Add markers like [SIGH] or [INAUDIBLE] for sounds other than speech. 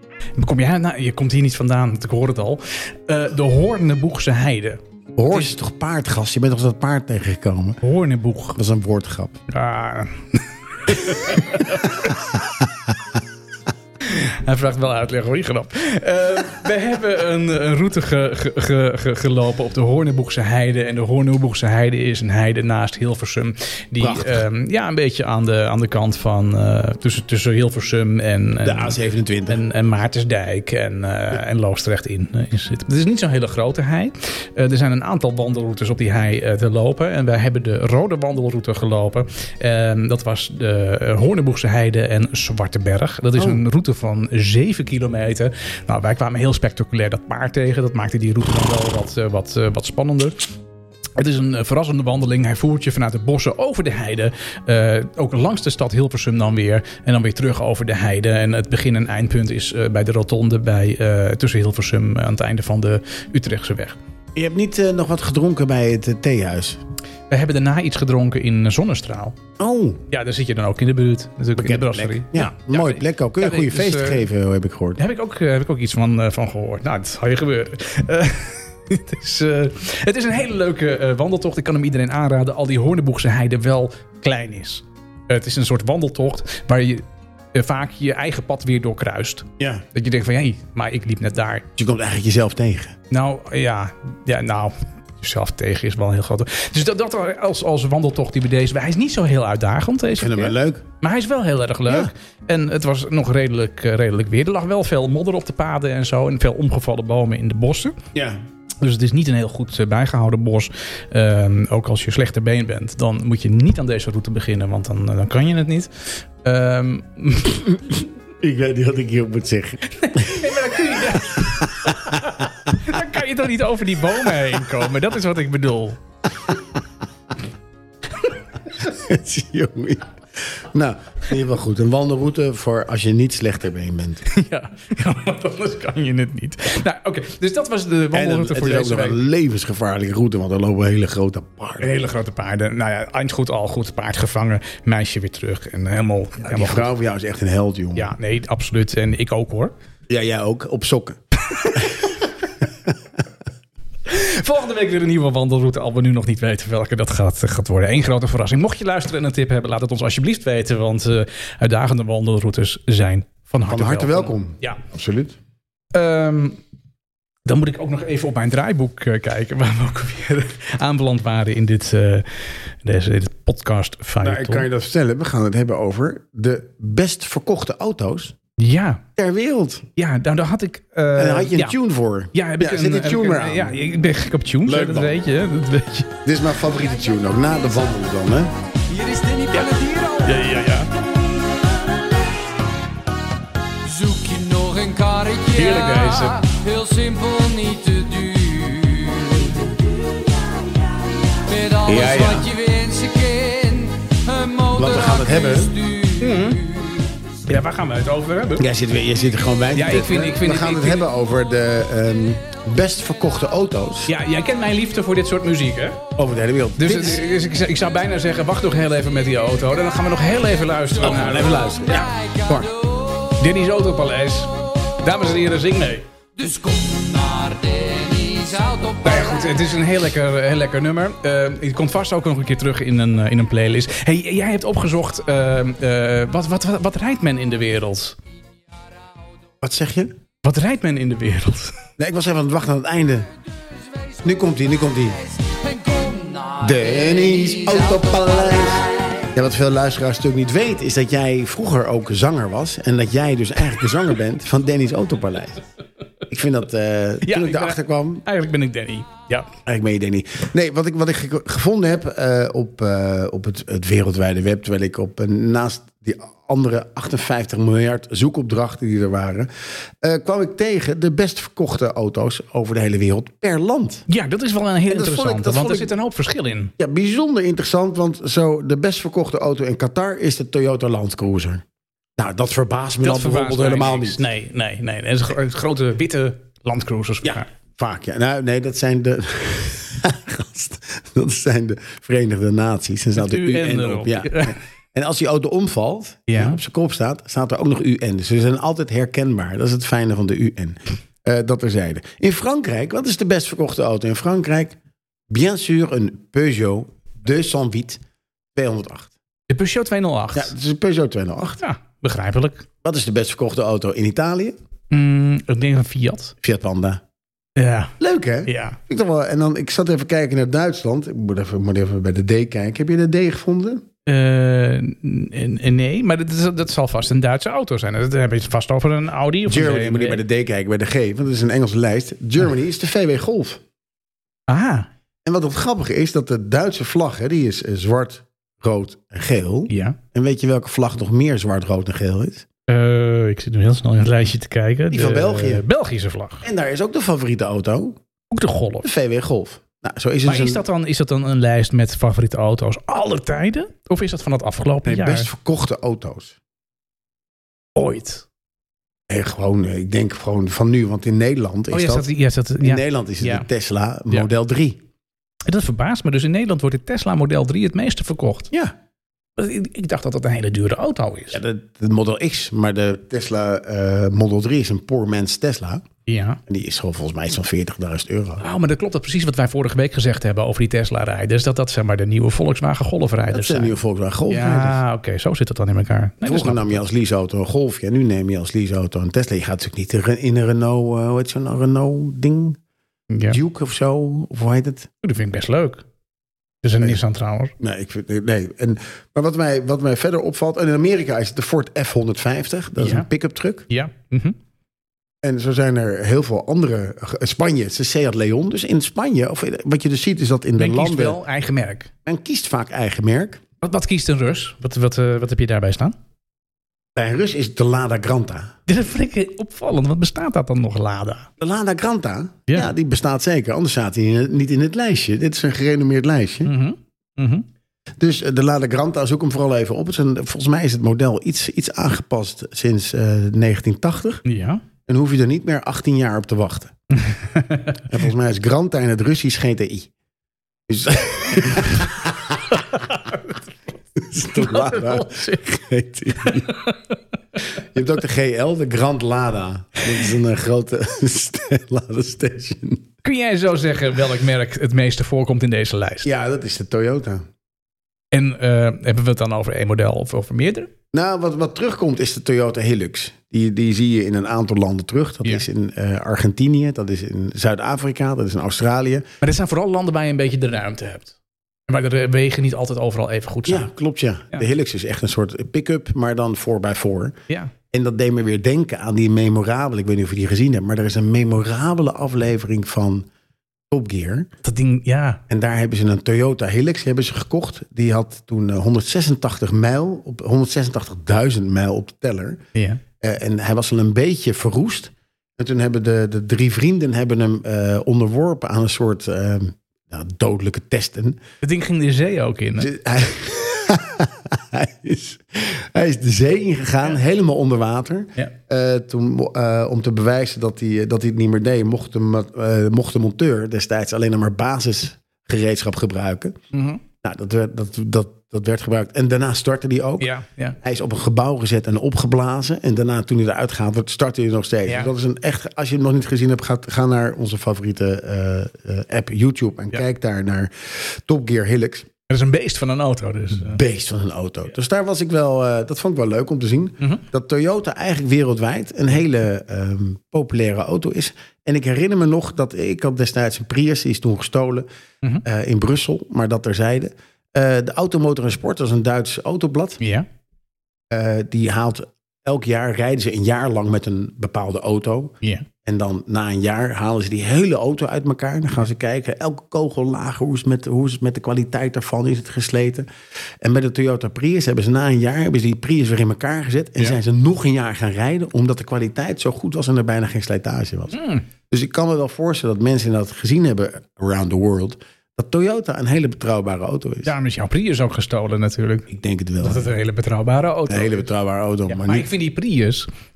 Kom je, nou, je komt hier niet vandaan, want ik hoor het al. Eh, de Hoornenboegse Heide. Hoors is toch paardgast? Je bent toch dat paard tegengekomen? Hoornenboeg. Dat is een woordgrap. Ah. Hij vraagt wel uitleg hoor, je grap. Eh, we [LAUGHS] hebben een, een route ge- ge- ge- ge- gelopen op de Hoornenboegse Heide. En de Hoornenboegse Heide is een heide naast Hilversum. Die Prachtig. ehm, ja, een beetje aan de, aan de kant van eh, tussen, tussen Hilversum en, en, De A27. en, en Maartensdijk en, eh, en Loosdrecht in, eh, in zit. Het is niet zo'n hele grote hei. Eh, er zijn een aantal wandelroutes op die hei eh, te lopen. En wij hebben de rode wandelroute gelopen. Ehm, dat was de eh, Hoornenboegse Heide en Zwarte Berg. Dat is Oh. een route van 7 kilometer. Nou, wij kwamen heel spectaculair dat paard tegen. Dat maakte die route dan wel wat, eh, wat, eh, wat spannender. Het is een eh, verrassende wandeling. Hij voert je vanuit de bossen over de heide. eh, ook langs de stad Hilversum dan weer. En dan weer terug over de heide. En het begin- en eindpunt is eh, bij de rotonde bij, eh, tussen Hilversum aan het einde van de Utrechtse weg. Je hebt niet eh, nog wat gedronken bij het eh, theehuis. We hebben daarna iets gedronken in Zonnestraal. Oh, Ja, daar zit je dan ook in de buurt. Natuurlijk in de brasserie. Ja, mooi plek ook. Kun je Ja, een goede nee, dus, feest eh, geven, heb ik gehoord. Daar heb ik ook, eh, heb ik ook iets van, eh, van gehoord. Nou, dat zal je gebeuren. Eh, [LAUGHS] het, is, eh, het is een hele leuke eh, wandeltocht. Ik kan hem iedereen aanraden. Al die Hoornenboegse heide wel klein is. het is een soort wandeltocht waar je eh, vaak je eigen pad weer doorkruist. Ja. Dat je denkt van, hé, maar ik liep net daar. Dus Je komt eigenlijk jezelf tegen. Nou, ja, ja nou... Zelf tegen is wel een heel groot. Dus dat, dat als, als wandeltocht die we deze. Hij is niet zo heel uitdagend. Deze Ik vind hem keer. wel leuk. Maar hij is wel heel erg leuk. Ja. En het was nog redelijk, eh, redelijk weer. Er lag wel veel modder op de paden en zo. En veel omgevallen bomen in de bossen. Ja. Dus het is niet een heel goed eh, bijgehouden bos. Ehm, ook als je slechter been bent, dan moet je niet aan deze route beginnen. Want dan, eh, dan kan je het niet. Ehm, Ik weet niet wat ik hierop moet zeggen. [LAUGHS] nee, maar dan kun je... [LAUGHS] dan kan je toch niet over die bomen heen komen. Dat is wat ik bedoel. Jongen. Nou, in ieder geval goed. Een wandelroute voor als je niet slechter been bent. Ja, [LAUGHS] ja want anders kan je het niet. Nou, oké. Dus dat was de En dan, wandelroute het voor is ook deze nog week. een levensgevaarlijke route, want er lopen hele grote paarden. Hele grote paarden. Nou ja, eindgoed al goed. Paard gevangen. Meisje weer terug. En helemaal, Nou, Die helemaal goed. vrouw van jou is echt een held, jongen. Ja, nee, absoluut. En ik ook hoor. ja jij ook. Op sokken. Volgende week weer een nieuwe wandelroute. Al we nu nog niet weten welke dat gaat, eh, gaat worden. Eén grote verrassing. Mocht je luisteren en een tip hebben, laat het ons alsjeblieft weten. Want eh, uitdagende wandelroutes zijn van harte, Van harte welkom. Ja. Absoluut. Ehm, dan moet ik ook nog even op mijn draaiboek eh, kijken. [LAUGHS] Waar we ook weer aanbeland waren in dit, eh, deze, dit podcast. Nou, ik kan je dat vertellen. We gaan het hebben over de best verkochte auto's Ja, ter wereld. ja nou, daar had ik. eh, En daar had je een ja. tune voor. Ja, heb ik Ja, een, zit die heb tune ik maar een- aan? Ja, ik ben gek op tunes, Leuk hè, dat dan. weet je. hè, Dat weet je. Dit is mijn favoriete tune ook. Na de wandel dan, hè? Hier is Danny Pellegrino. Zoek je nog een karretje? Heerlijk deze. eh, Heel simpel, niet te duur. Met alles Ja, ja. wat je wensen kan. Een motor Want we gaan het hebben. Mhm. accu's duur. Ja, waar gaan we het over hebben? Jij zit, weer- jij zit er gewoon bij. te Ja, ik testen. vind- ik vind- We gaan ik het vind- hebben over de ehm, best verkochte auto's Ja, jij kent mijn liefde voor dit soort muziek, hè? over de hele wereld. Dus, Dit is- het- dus ik, zou- ik zou bijna zeggen, wacht nog heel even met die auto. En dan gaan we nog heel even luisteren Oh, naar even luisteren. Ja. Kom maar. Denny's Autopaleis. Dames en heren, zing mee. Dus kom naar Danny's Auto. Nou ja, goed, het is een heel lekker, heel lekker nummer. Eh, het komt vast ook nog een keer terug in een, eh, in een playlist. Hey, jij hebt opgezocht, eh, eh, wat, wat, wat, wat rijdt men in de wereld? Wat zeg je? Wat rijdt men in de wereld? Nee, ik was even aan het wachten aan het einde. Nu komt hij, nu komt hij. En kom naar Danny's Autopaleis. Ja, wat veel luisteraars natuurlijk niet weten... is dat jij vroeger ook zanger was... en dat jij dus eigenlijk de zanger bent van Danny's Autopaleis. Ik vind dat... eh, ik toen ik ben- erachter kwam... Eigenlijk ben ik Danny. Ja. Ik meen je Danny. Nee, wat ik, wat ik ge- gevonden heb eh, op, eh, op het, het wereldwijde web... terwijl ik op, eh, naast die andere 58 miljard zoekopdrachten die er waren... eh, kwam ik tegen de best verkochte auto's over de hele wereld per land. ja, dat is wel een heel dat vond ik- interessante, dat want vond er ik- zit een hoop verschil in. Ja, bijzonder interessant, want zo de best verkochte auto in Qatar is de Toyota Land Cruiser. Nou, dat verbaast me Dat dan verbaast bijvoorbeeld mij helemaal niks. niet. Nee, nee, nee. nee. Dat is gro- grote witte landcruisers. Ja, vaak ja. Nou, nee, dat zijn de... [LAUGHS] Gast, dat zijn de Verenigde Naties. Er staat de UN UN, erop. op. Ja. En als die auto omvalt, Ja. en op zijn kop staat, staat er ook nog UN. Dus ze zijn altijd herkenbaar. Dat is het fijne van de UN. Eh dat terzijde. In Frankrijk, wat is de best verkochte auto in Frankrijk? Bien sûr een Peugeot 208 208. De Peugeot 208. Ja, het is een Peugeot 208. Ja, begrijpelijk. Wat is de best verkochte auto in Italië? Mm, ik denk een Fiat. Fiat Panda. Ja. Leuk hè? Ja. Ik dacht wel, en dan, ik zat even kijken naar Duitsland. Ik moet even, ik moet even bij de D kijken. Heb je de D gevonden? Eh, n- n- nee, maar dat, is- dat zal vast een Duitse auto zijn. Dat heb je het vast over een Audi of Germany een moet je bij de D kijken, bij de G. Want het is een Engelse lijst. Germany is de VW Golf. Ah, En wat het grappige is, dat de Duitse vlag, hè, die is eh, zwart, rood en geel. ja. En weet je welke vlag nog meer zwart, rood en geel is? Eh, ik zit nu heel snel in het lijstje te kijken. Die van De, België. eh, Belgische vlag. En daar is ook de favoriete auto, Ook de Golf. de VW Golf. Nou, zo is het Maar dus is een- dat, dan, is dat dan een lijst met favoriete auto's aller tijden? Of is dat van het afgelopen nee, jaar? best verkochte auto's. ooit. Nee, gewoon, eh, ik denk gewoon van nu, want in Nederland is Oh, ja, dat... dat, ja, is dat, in ja. Nederland is het Ja. de Tesla Model 3. dat verbaast me. Dus in Nederland wordt de Tesla Model 3 het meeste verkocht. Ja, Maar Ik, ik dacht dat dat een hele dure auto is. Ja, de, de Model X, maar de Tesla eh, Model 3 is een poor man's Tesla. ja. En die is gewoon volgens mij iets van 40.000 euro. Oh, maar dat klopt dat precies wat wij vorige week gezegd hebben over die Tesla-rijders. Dat dat zeg maar de nieuwe Volkswagen Dat Golfrijders zijn zijn. nieuwe Volkswagen Golf. Ja, oké, zo zit dat dan in elkaar. Nee, dat Vroeger snap ik. nam je als leaseauto een Golfje. Nu neem je als leaseauto een Tesla. Je gaat natuurlijk niet in- in een Renault, eh, hoe heet zo'n Renault ding? ja. Oh, Duke of zo? Of hoe heet het? Dat vind ik best leuk. Dat is een Nissan trouwens. Nee, ik, vind- nee. En, maar wat mij, wat mij verder opvalt... En in Amerika is het de Ford F-150. Dat is Ja. een pick-up truck. Ja. mhm. En zo zijn er heel veel andere... Spanje, het is de Seat Leon. Dus in Spanje, of in- wat je dus ziet, is dat in de Men kiest landen... wel eigen merk. Men kiest vaak eigen merk. Wat, wat kiest een Rus? Wat, wat, eh, wat heb je daarbij staan? Bij een Rus is het de Lada Granta. Dit vind ik opvallend. Wat bestaat dat dan nog, Lada? De Lada Granta, Ja. ja. die bestaat zeker. Anders staat hij in- niet in het lijstje. Dit is een gerenommeerd lijstje. Mhm. Mhm. Dus eh, de Lada Granta, zoek hem vooral even op. Het is een- volgens mij is het model iets, iets aangepast sinds eh, 1980. Ja. En hoef je er niet meer 18 jaar op te wachten. en volgens mij is Granta in het Russisch GTI. Dus... Dus de Lada GTI. Je hebt ook de GL, de Grand Lada. Dat is een eh, grote [LAUGHS] Lada station. Kun jij zo zeggen welk merk het meeste voorkomt in deze lijst? Ja, dat is de Toyota. En eh, hebben we het dan over één model of over meerdere? Nou, wat, wat terugkomt is de Toyota Hilux. Die, die zie je in een aantal landen terug. Dat Ja. is in eh, Argentinië, dat is in Zuid-Afrika, dat is in Australië. Maar dit zijn vooral landen waar je een beetje de ruimte hebt. En waar de wegen niet altijd overal even goed zijn. Ja, klopt ja. Ja. De Hilux is echt een soort pick-up, maar dan 4x4. Ja. En dat deed me weer denken aan die memorabele, ik weet niet of je die gezien hebt, maar er is een memorabele aflevering van Top Gear. Dat ding, ja. En daar hebben ze een Toyota Hilux hebben ze gekocht. Die had toen eh, 186 mijl op 186.000 mijl op de teller. ja. Eh, en hij was al een beetje verroest. En toen hebben de, de drie vrienden hebben hem eh, onderworpen aan een soort eh, nou, dodelijke testen. Dat ding ging de zee ook in. hè? Ze- hij, [LAUGHS] hij, is, hij is de zee ingegaan, helemaal onder water. Ja. Eh, toen, eh, om te bewijzen dat hij, eh, dat hij het niet meer deed, mocht de, ma- eh, mocht de monteur destijds alleen nog maar basisgereedschap gebruiken. Mhm. Nou, dat werd, dat, dat, dat werd gebruikt. En daarna startte hij ook. Ja, ja. Hij is op een gebouw gezet en opgeblazen. En daarna, toen hij eruit gaat, wordt- startte hij nog steeds. Ja. Dus dat is een echt. Als je hem nog niet gezien hebt, ga, ga naar onze favoriete eh, eh, app YouTube. En Ja. kijk daar naar Top Gear Hilux. Dat is een beest van een auto dus. eh. Beest van een auto. Dus daar was ik wel. eh, dat vond ik wel leuk om te zien. Dat Toyota eigenlijk wereldwijd een hele ehm, populaire auto is. En ik herinner me nog dat ik had destijds een Prius, die is toen gestolen eh, in Brussel, maar dat terzijde. Eh de Automotor en Sport, dat is een Duits autoblad. Ja. Eh, die haalt elk jaar rijden ze een jaar lang met een bepaalde auto. Ja. En dan na een jaar halen ze die hele auto uit elkaar. Dan gaan ze kijken, elke kogel lager, hoe is, het met, hoe is het met de kwaliteit daarvan? Is het gesleten? En met de Toyota Prius hebben ze na een jaar hebben ze die Prius weer in elkaar gezet. En Ja. zijn ze nog een jaar gaan rijden, omdat de kwaliteit zo goed was en er bijna geen slijtage was. Hmm. Dus ik kan me wel voorstellen dat mensen dat gezien hebben around the world. Dat Toyota een hele betrouwbare auto is. Daarom is jouw Prius ook gestolen natuurlijk. Ik denk het wel. Dat het een hele betrouwbare auto Een hele is. betrouwbare auto, Ja, maar, maar niet ik vind die Prius,